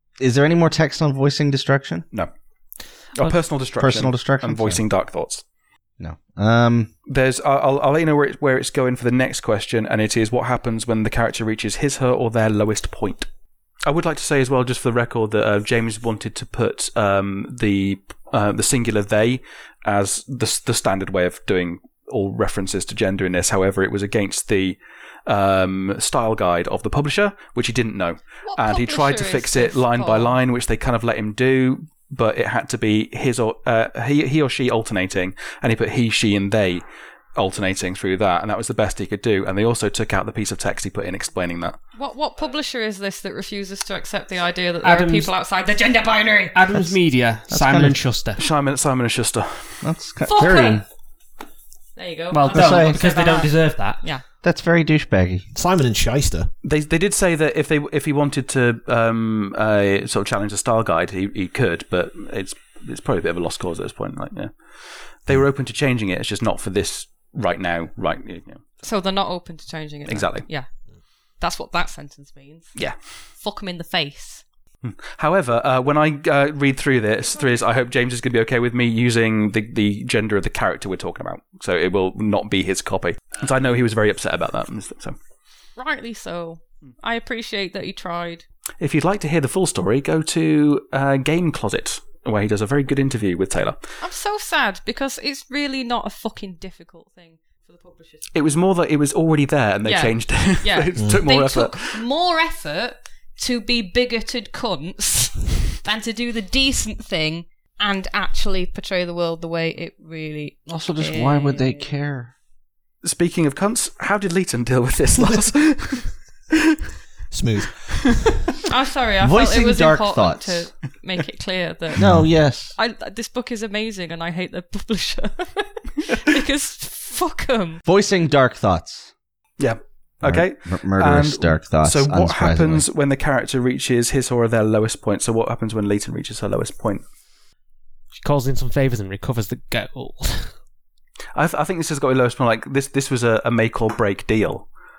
Is there any more text on voicing destruction? no. Oh, Well, personal destruction. personal destruction, And voicing dark thoughts. No. Um, there's I- I'll, I'll let you know where, it, where it's going for the next question and it is what happens when the character reaches his her or their lowest point i would like to say as well just for the record that uh, james wanted to put um, the uh, the singular they as the, s- the standard way of doing all references to gender in this however it was against the um, style guide of the publisher which he didn't know What and he tried to publisher is fix it this line by for? line which they kind of let him do but it had to be his or uh, he, he or she alternating and he put he she and they alternating through that, and that was the best he could do. And they also took out the piece of text he put in explaining that. What what publisher is this that refuses to accept the idea that there Adams- are people outside the gender binary? Adams Media, Simon kind of- and Schuster. Simon, Simon and Schuster. that's ki- Fuck very her. There you go. Well, I'm that's done. why- because they don't deserve that. Yeah. that's very douchebaggy. Simon and Shyster. They they did say that if they if he wanted to um uh, sort of challenge the style guide, he, he could, but it's it's probably a bit of a lost cause at this point. Like yeah, they were open to changing it. It's just not for this right now. Right, you know. So they're not open to changing it. now. Exactly. Yeah. That's what that sentence means. yeah. Fuck them in the face. However, uh, when I uh, read through this, through this, I hope James is going to be okay with me using the, the gender of the character we're talking about, so it will not be his copy. Because I know he was very upset about that. So, Rightly so. I appreciate that he tried. if you'd like to hear the full story, go to uh, Game Closet, where he does a very good interview with Taylor. I'm so sad because it's really not a fucking difficult thing for the publishers. It was more that it was already there and they Yeah. changed it. Yeah. Mm. it took more they effort. took more effort to be bigoted cunts than to do the decent thing and actually portray the world the way it really. Also, just why would they care? Speaking of cunts, how did Leighton deal with this, Lars? Smooth. I'm sorry. I felt Voicing it was dark important thoughts. to make it clear that No, Oh, yes. I, this book is amazing and I hate the publisher because fuck them. Voicing dark thoughts. yeah. Okay. Mur- murderous And dark thoughts. So, what unsurprisingly. happens when the character reaches his or their lowest point? So, what happens when Leighton reaches her lowest point? She calls in some favors and recovers the gold. I, th- I think this has got to lowest point. Like this, this was a, a make or break deal.